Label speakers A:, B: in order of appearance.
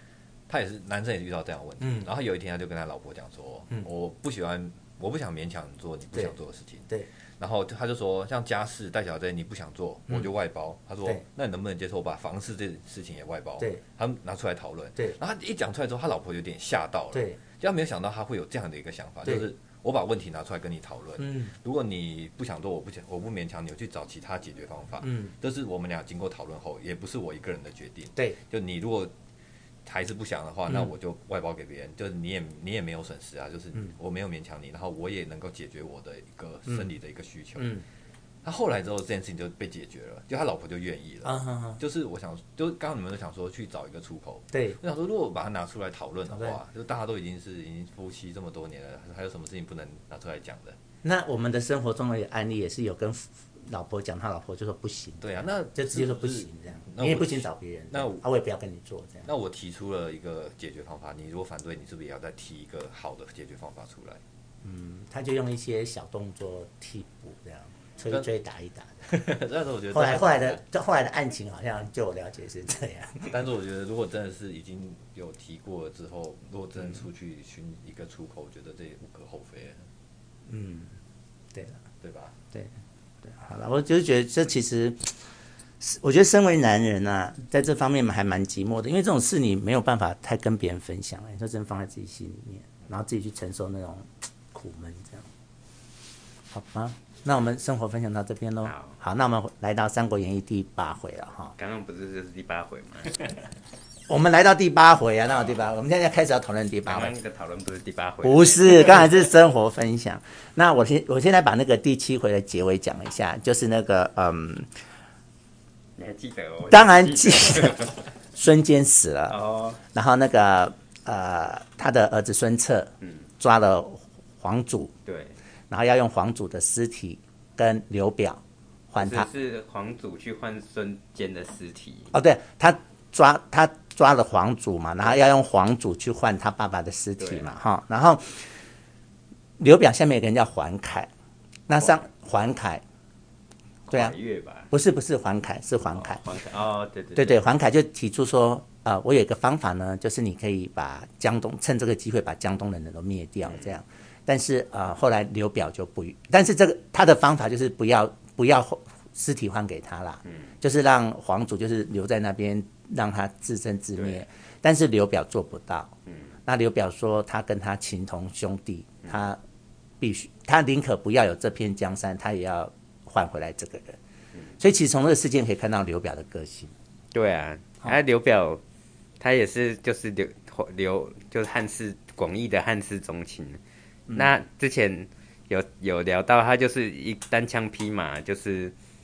A: 他也是男生也是遇到这样的问题，
B: 嗯
A: 然后有一天他就跟他老婆讲说，
B: 嗯
A: 我不喜欢，我不想勉强你做你不
B: 对
A: 想做的事情。
B: 对。
A: 然后他就说，像家事带小孩这些你不想做，我就外包。他说
B: 嗯对，
A: 那你能不能接受我把房事这件事情也外包？
B: 对，
A: 他们拿出来讨论。
B: 对
A: 然后他一讲出来之后，他老婆有点吓到了，，
B: 对，
A: 就他没有想到他会有这样的一个想法，就
B: 对
A: 是我把问题拿出来跟你讨论，
B: 嗯
A: 如果你不想做，我不想，我不勉强你，我去找其他解决方法。
B: 嗯，
A: 这是我们俩经过讨论后，也不是我一个人的决定。
B: 对，
A: 就你如果还是不想的话，
B: 嗯
A: 那我就外包给别人，就是你也你也没有损失啊，就是
B: 嗯
A: 我没有勉强你，然后我也能够解决我的一个生理的一个需求。
B: 嗯
A: 他后来之后这件事情就被解决了，就他老婆就愿意了。
B: 啊哈哈，
A: 就是我想，就是刚刚你们都想说去找一个出口，
B: 对
A: 我想说，如果把它拿出来讨论的
B: 讨论
A: 话，就大家都已经是已经夫妻这么多年了，还有什么事情不能拿出来讲的？
B: 那我们的生活中的案例也是有跟老婆讲，他老婆就说不行，
A: 对啊，那
B: 就直接说不
A: 是是
B: 行这样，
A: 那
B: 你也
A: 我
B: 不行找别人，
A: 那我
B: 啊我也不要跟你做这样。
A: 那我提出了一个解决方法，你如果反对，你是不是也要再提一个好的解决方法出来？
B: 他就用一些小动作替补这样，吹一吹打一打。
A: 但是我觉得，
B: 后来后来的，这后来的案情好像就我了解是这样。
A: 但是我觉得，如果真的是已经有提过了之后，如果真的出去寻一个出口，我觉得这也无可厚非，
B: 嗯，对了，
A: 对 吧？
B: 好了，我就是觉得这其实，是我觉得身为男人啊，在这方面还蛮寂寞的，因为这种事你没有办法太跟别人分享，你就真放在自己心里面，然后自己去承受那种苦闷这样。好吧，那我们生活分享到这边喽
C: 好。
B: 好，那我们来到《三国演义》第八回了哈。
C: 刚刚不是就是第八回吗？
B: 我们来到第八回啊，那我第八，我们现在开始要讨论第八
C: 刚
B: 回
C: 刚。那个讨论不是第八回？
B: 不 是，刚才是生活分享。那我现我现在把那个第七回的结尾讲一下，就是那个嗯，
C: 你还记得哦我？
B: 当然记得孙坚死了，
C: 哦，
B: 然后那个呃，他的儿子孙策
C: 嗯，
B: 抓了皇祖，
C: 对，
B: 然后要用皇祖的尸体跟刘表换他。
C: 是是皇祖去换孙坚的尸体，
B: 哦，对他抓他抓了皇祖嘛，然后要用皇祖去换他爸爸的尸体嘛，哈。然后刘表下面有个人叫桓凯，那上桓凯对啊
C: 跨越吧？
B: 不是不是桓凯，是桓
C: 哦
B: 凯。
C: 黄凯哦，对对
B: 对对，，桓凯就提出说，呃，我有一个方法呢，就是你可以把江东趁这个机会把江东人都灭掉，这样。但是呃，后来刘表就不，但是这个他的方法就是不要不要尸体换给他
C: 嗯
B: 啦，就是让皇族就是留在那边让他自生自灭。但是刘表做不到，
C: 嗯
B: 那刘表说他跟他情同兄弟，他必须他宁可不要有这片江山，他也要换回来这个人。
C: 嗯
B: 所以其实从这个事件可以看到刘表的个性。
C: 对啊，他刘
B: 哦
C: 表，他也是就是刘刘就是汉室广义的汉室宗亲。
B: 嗯
C: 那之前有有聊到，他就是一单枪匹马，就是